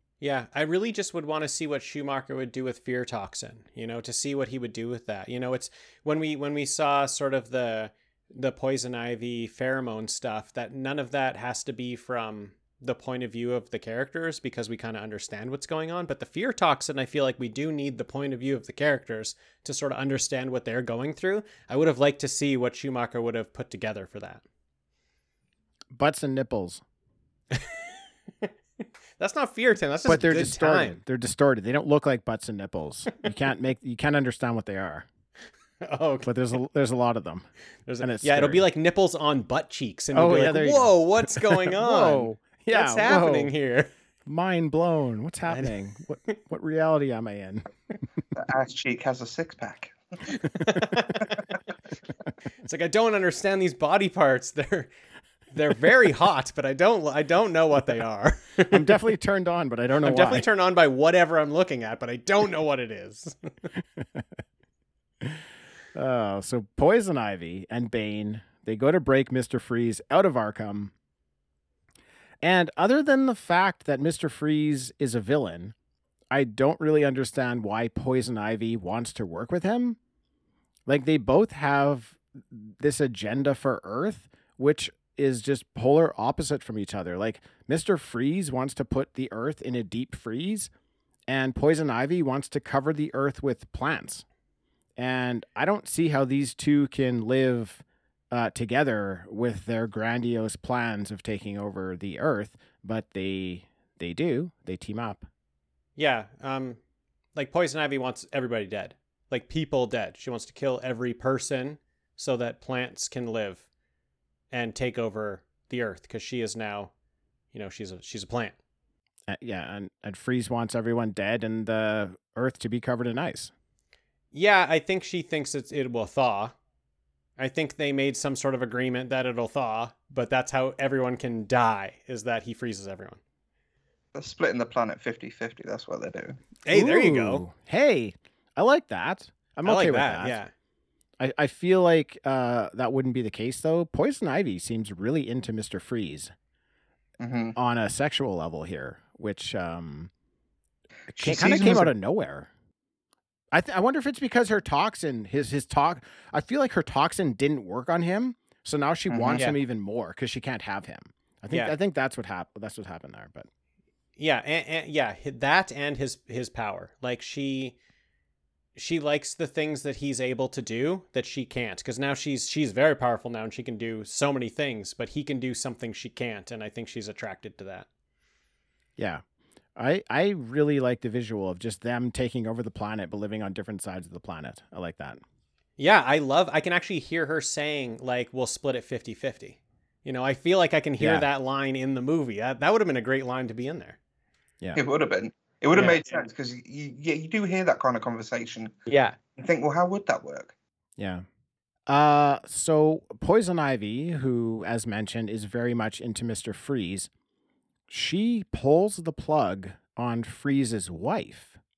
Yeah, I really just would want to see what Schumacher would do with fear toxin, you know, to see what he would do with that. You know, it's when we when we saw sort of the the poison ivy pheromone stuff that none of that has to be from the point of view of the characters because we kind of understand what's going on. But the fear toxin, I feel like we do need the point of view of the characters to sort of understand what they're going through. I would have liked to see what Schumacher would have put together for that. Butts and nipples. That's not fear, Tim. That's just but they're good distorted. time. They're distorted. They don't look like butts and nipples. You can't make you can't understand what they are. Oh, okay. But there's a there's a lot of them. There's a- and it's yeah, it'll be like nipples on butt cheeks, and Oh, you'll be yeah, like, there you "Whoa, what's going on? Whoa. Yeah, what's happening whoa. here?" Mind blown. What's happening? what what reality am I in? The ass cheek has a six pack. It's like I don't understand these body parts. They're they're very hot, but I don't I don't know what they are. I'm definitely turned on, but I don't know I'm why. definitely turned on by whatever I'm looking at, but I don't know what it is. Oh, so Poison Ivy and Bane, they go to break Mr. Freeze out of Arkham. And other than the fact that Mr. Freeze is a villain, I don't really understand why Poison Ivy wants to work with him. Like they both have this agenda for Earth, which is just polar opposite from each other. Like Mr. Freeze wants to put the Earth in a deep freeze, and Poison Ivy wants to cover the Earth with plants. And I don't see how these two can live uh, together with their grandiose plans of taking over the Earth, but they they do. They team up. yeah, um like Poison Ivy wants everybody dead. Like people dead. She wants to kill every person so that plants can live and take over the earth because she is now, you know, she's a she's a plant. Uh, yeah, and, and Freeze wants everyone dead and the Earth to be covered in ice. Yeah, I think she thinks it's it will thaw. I think they made some sort of agreement that it'll thaw, but that's how everyone can die is that he freezes everyone. They're splitting the planet 50 50. That's what they're doing. Hey, there you go. Hey, I like that. I'm I okay like with that. that. Yeah. I, I feel like uh, that wouldn't be the case though. Poison Ivy seems really into Mister Freeze hmm on a sexual level here, which um, She kind of came as a- out of nowhere. I th- I wonder if it's because her toxin, his his talk. I feel like her toxin didn't work on him, so now she Mhm. wants Yeah. him even more because she can't have him. I think Yeah. I think that's what happened. That's what happened there. But Yeah, and, and yeah, that and his his power. Like she she likes the things that he's able to do that she can't because now she's she's very powerful now and she can do so many things, but he can do something she can't, and I think she's attracted to that. yeah, I I really like the visual of just them taking over the planet but living on different sides of the planet. I like that. Yeah, I love I can actually hear her saying like we'll split it 50-50. You know, I feel like I can hear Yeah. that line in the movie. That, that would have been a great line to be in there. Yeah. It would have been. It would have Yeah. made sense because you, yeah, you do hear that kind of conversation. Yeah. You think, well, how would that work? Yeah. Uh, so Poison Ivy, who, as mentioned, is very much into Mister Freeze, she pulls the plug on Freeze's wife,